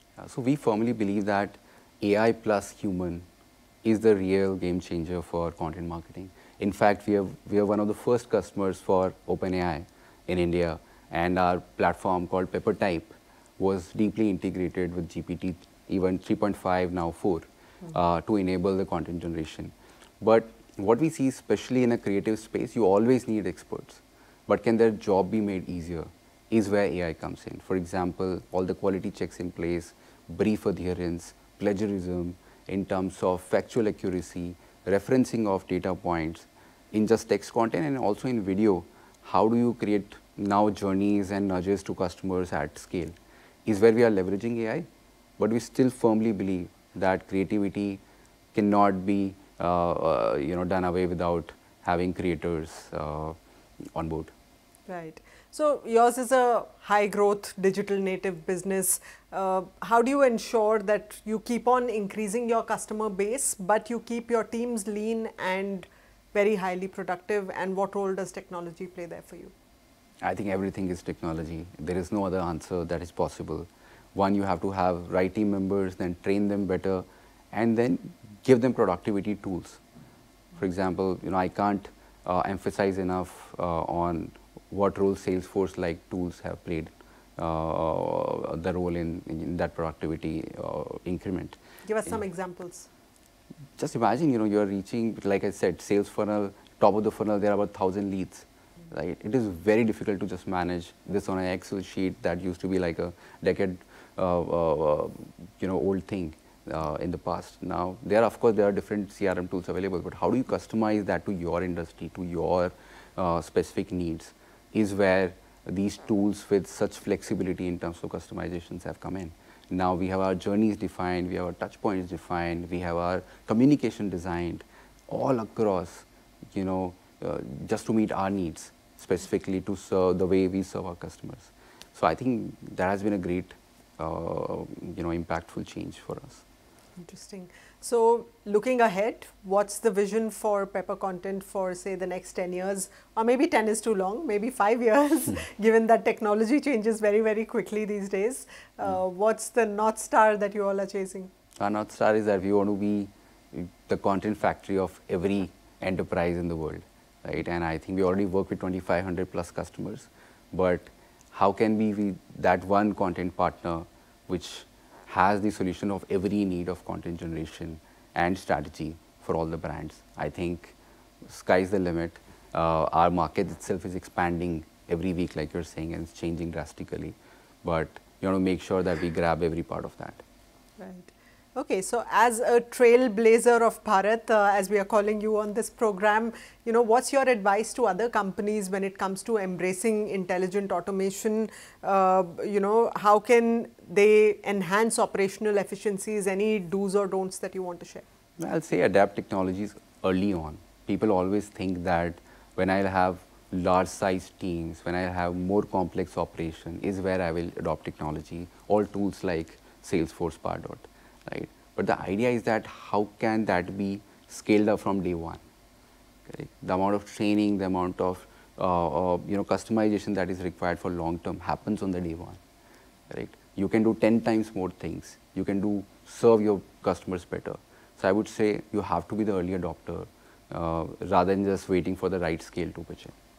so we firmly believe that AI plus human is the real game changer for content marketing. In fact, we are, we are one of the first customers for OpenAI in India, and our platform called PepperType was deeply integrated with GPT, even 3.5, now 4, mm -hmm. uh, to enable the content generation. But what we see, especially in a creative space, you always need experts. But can their job be made easier? Is where AI comes in. For example, all the quality checks in place, brief adherence, plagiarism, in terms of factual accuracy, referencing of data points in just text content and also in video. How do you create now journeys and nudges to customers at scale is where we are leveraging AI, but we still firmly believe that creativity cannot be uh, uh, you know done away without having creators uh, on board. Right. So, yours is a high growth digital native business. Uh, how do you ensure that you keep on increasing your customer base, but you keep your teams lean and very highly productive and what role does technology play there for you? I think everything is technology. There is no other answer that is possible. One, you have to have right team members, then train them better, and then give them productivity tools. For example, you know, I can't uh, emphasize enough uh, on what role Salesforce like tools have played uh, the role in, in that productivity uh, increment. Give us some examples. Just imagine, you know, you're reaching, like I said, sales funnel, top of the funnel, there are about 1,000 leads, right? It is very difficult to just manage this on an Excel sheet that used to be like a decade, uh, uh, you know, old thing. Uh, in the past. Now, there of course there are different CRM tools available, but how do you customize that to your industry, to your uh, specific needs, is where these tools with such flexibility in terms of customizations have come in. Now we have our journeys defined, we have our touch points defined, we have our communication designed all across, you know, uh, just to meet our needs, specifically to serve the way we serve our customers. So I think that has been a great, uh, you know, impactful change for us. Interesting. So, looking ahead, what's the vision for Pepper Content for say the next 10 years or maybe 10 is too long, maybe 5 years hmm. given that technology changes very very quickly these days. Uh, mm. What's the North Star that you all are chasing? Our North Star is that we want to be the content factory of every enterprise in the world, right? And I think we already work with 2500 plus customers, but how can we be that one content partner which has the solution of every need of content generation and strategy for all the brands. I think sky's the limit. Uh, our market itself is expanding every week, like you're saying, and it's changing drastically. But you want to make sure that we grab every part of that. Right. Okay, so as a trailblazer of Bharat, uh, as we are calling you on this program, you know, what's your advice to other companies when it comes to embracing intelligent automation? Uh, you know, how can they enhance operational efficiencies? Any do's or don'ts that you want to share? I'll say adapt technologies early on. People always think that when I'll have large size teams, when I have more complex operation is where I will adopt technology, all tools like Salesforce, Pardot right? But the idea is that how can that be scaled up from day one? The amount of training, the amount of uh, uh, you know customization that is required for long term happens on the day one, right? You can do 10 times more things. You can do serve your customers better. So I would say you have to be the early adopter uh, rather than just waiting for the right scale to pitch in.